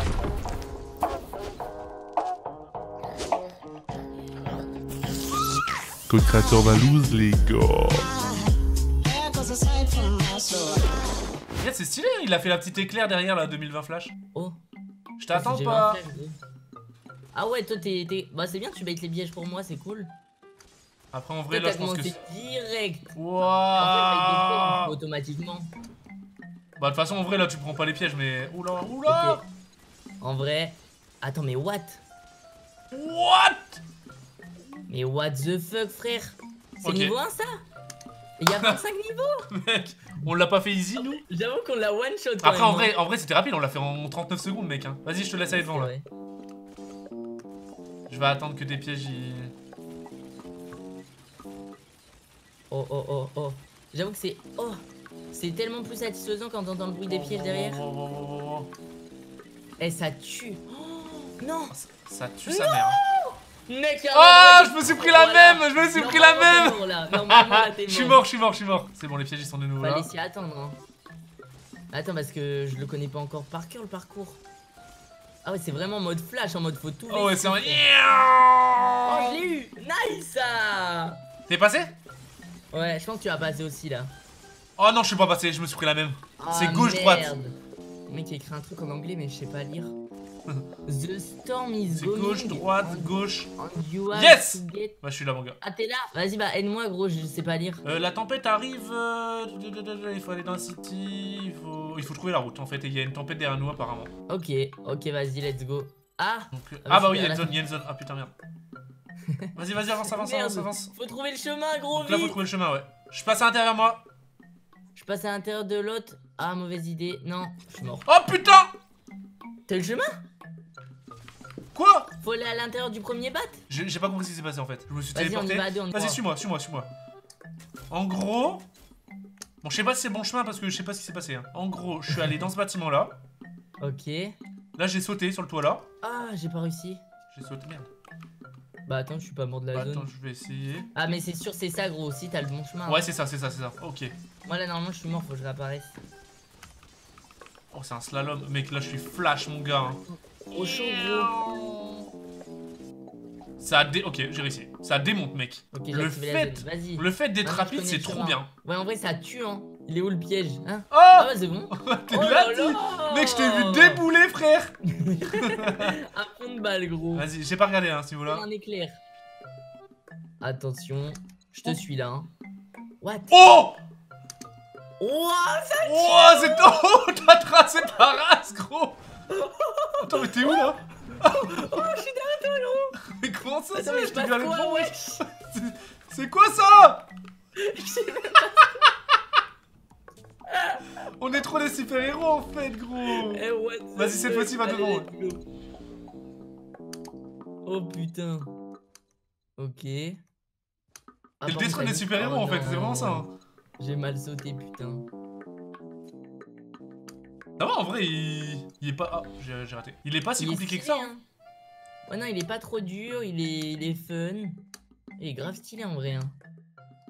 Code créateur Valouz, les gars. Regarde c'est stylé, il a fait la petite éclair derrière la 2020 Flash. Oh. Je t'attends pas. flash. Ah ouais, toi t'es... Bah c'est bien, tu baits les pièges pour moi, c'est cool. Après en vrai là je pense que... direct. Waouh En fait, automatiquement. Bah de toute façon en vrai là tu prends pas les pièges mais... Oula, oula. En vrai... Attends, mais what? What? Mais what the fuck, frère? C'est niveau 1 ça? Il y a 25 niveaux? Mec, on l'a pas fait easy nous? J'avoue qu'on l'a one shot Après en vrai, en vrai c'était rapide, on l'a fait en 39 secondes mec hein. Vas-y je te laisse aller devant là. Je vais attendre que des pièges y... Oh oh oh oh. J'avoue que c'est. Oh C'est tellement plus satisfaisant quand t'entends le bruit des pièges derrière. Oh, oh, oh, oh, oh. Eh, ça tue. Oh, non Ça, ça tue sa mère. Mec, il y a Ah, un je me suis pris la Voilà. même, je me suis pris la même mort, là. Là, Je suis mort. je suis mort, je suis mort. C'est bon, les pièges ils sont de nouveau là. Fallait s'y attendre. Hein. Attends, parce que je le connais pas encore par cœur le parcours. Ah ouais, c'est vraiment en mode flash, en mode faut tout. Oh ouais, c'est en... vérifier. Oh, je l'ai eu Nice ah T'es passé? Ouais, je pense que tu vas passer aussi là. Oh non, je suis pas passé, je me suis pris la même. C'est Ah, gauche-droite. merde. Le mec a écrit un truc en anglais, mais je sais pas lire. The storm is C'est going gauche, droite, gauche. Yes get- Bah je suis là mon gars. Ah, t'es là? Vas-y, bah aide-moi, gros, je sais pas lire. Euh, la tempête arrive, euh, il faut aller dans la city, il faut... il faut trouver la route en fait, et il y a une tempête derrière nous apparemment. Ok, ok, vas-y, let's go. Ah Donc, euh, Ah, ah bah oui, il y a une zone, il y a une zone, ah putain merde. Vas-y, vas-y, avance, avance, avance, Merde. avance. Faut trouver le chemin, gros, Donc là faut vite trouver le chemin, ouais. Je passe à l'intérieur moi. Je passe à l'intérieur de l'autre. Ah, mauvaise idée. Non, je suis mort. Oh putain T'as le chemin? Quoi? Faut aller à l'intérieur du premier bat? J'ai j'ai pas compris ce qui s'est passé en fait. Je me suis Vas-y, on y téléporté. va à deux, on y Vas-y, va. suis-moi, suis-moi, suis-moi. En gros. Bon, je sais pas si c'est bon chemin parce que je sais pas ce qui s'est passé. hein. En gros, je suis allé dans ce bâtiment là. Ok. Là, j'ai sauté sur le toit là. Ah, j'ai pas réussi. J'ai sauté, merde. Bah attends, je suis pas mort de la Bah, zone. attends, je vais essayer. Ah, mais c'est sûr, c'est ça, gros. Si t'as le bon chemin. Ouais, c'est ça, c'est ça, c'est ça. Ok. Moi là, normalement, je suis mort, faut que je réapparaisse. Oh, c'est un slalom. Mec, là, je suis flash, mon gars. hein. Au chaud, gros. Ça a dé... Ok, j'ai réussi. Ça démonte, mec. Ok, j'ai le fait, le fait d'être rapide, c'est trop bien. Ouais, en vrai, ça tue, hein. Il est où le piège Hein Oh Ah, ouais, c'est bon. T'es Oh là, là Mec, je t'ai vu débouler, frère. Un fond de balle, gros. Vas-y, j'ai pas regardé, hein, ce niveau-là. Un éclair. Attention, je te suis là. Hein. What? Oh Ouah, ça Oh, c'est... Oh, t'as tracé ta race, gros Attends, mais t'es où, là? Oh, je suis derrière toi, gros Mais comment ça, Attends, c'est mais Je t'ai vu wesh? C'est quoi ça? On est trop des super-héros, en fait, gros Eh, what Vas-y, cette fois-ci, va devant. Oh putain. Ok. C'est le Run des super-héros, en fait, c'est vraiment ça. hein. J'ai mal sauté, putain. Ça va, en vrai, il... il est pas... Ah, j'ai raté. Il est pas si Il compliqué que ça. hein. Ouais, non, il est pas trop dur, il est, il est fun. Il est grave stylé en vrai. Hein.